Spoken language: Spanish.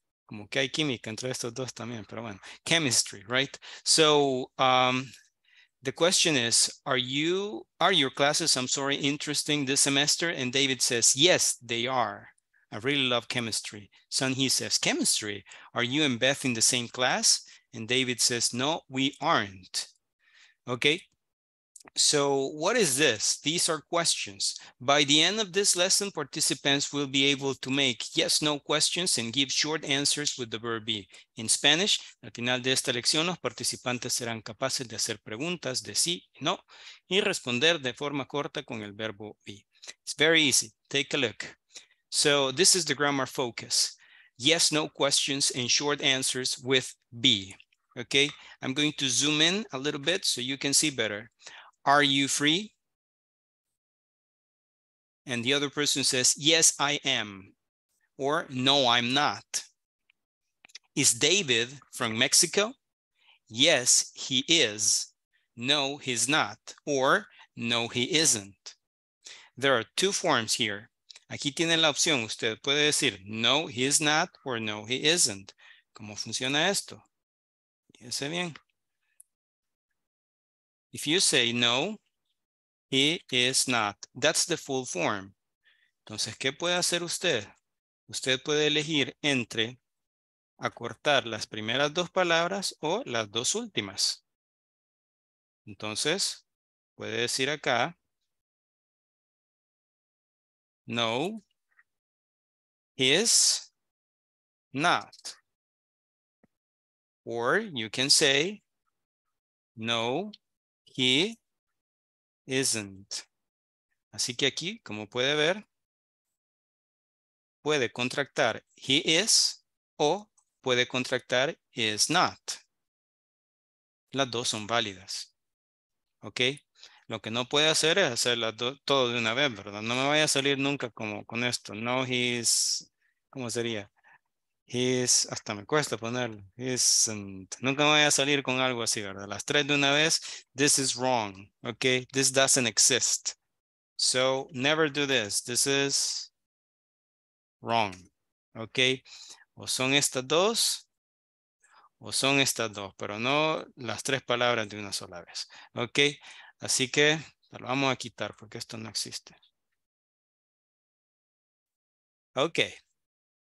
como que hay química entre estos dos también, pero bueno, chemistry, right? So um, the question is, are you, are your classes, I'm sorry, interesting this semester? And David says, yes, they are. I really love chemistry. Son, he says, chemistry, are you and Beth in the same class? And David says, no, we aren't. Okay, so what is this? These are questions. By the end of this lesson, participants will be able to make yes, no questions and give short answers with the verb be. In Spanish, al final de esta lección, los participantes serán capaces de hacer preguntas de sí y no y responder de forma corta con el verbo be. It's very easy. Take a look. So this is the grammar focus. Yes, no questions and short answers with be. Okay, I'm going to zoom in a little bit so you can see better. Are you free? And the other person says, yes, I am. Or no, I'm not. Is David from Mexico? Yes, he is. No, he's not. Or no, he isn't. There are two forms here. Aquí tiene la opción. Usted puede decir, no, he is not, or no, he isn't. ¿Cómo funciona esto? Fíjese bien. If you say no, he is not. That's the full form. Entonces, ¿qué puede hacer usted? Usted puede elegir entre acortar las primeras dos palabras o las dos últimas. Entonces, puede decir acá, no, is not. Or you can say, no, he isn't. Así que aquí, como puede ver, puede contractar he is o puede contractar is not. Las dos son válidas. ¿Ok? Lo que no puede hacer es hacerlas todo de una vez, ¿verdad? No me vaya a salir nunca como con esto. No, he's, ¿cómo sería? He's, hasta me cuesta ponerlo. Isn't. Nunca me vaya a salir con algo así, ¿verdad? Las tres de una vez, this is wrong, ¿ok? This doesn't exist. So, never do this. This is wrong, ¿ok? O son estas dos, o son estas dos, pero no las tres palabras de una sola vez, ¿ok? Así que lo vamos a quitar porque esto no existe. Okay.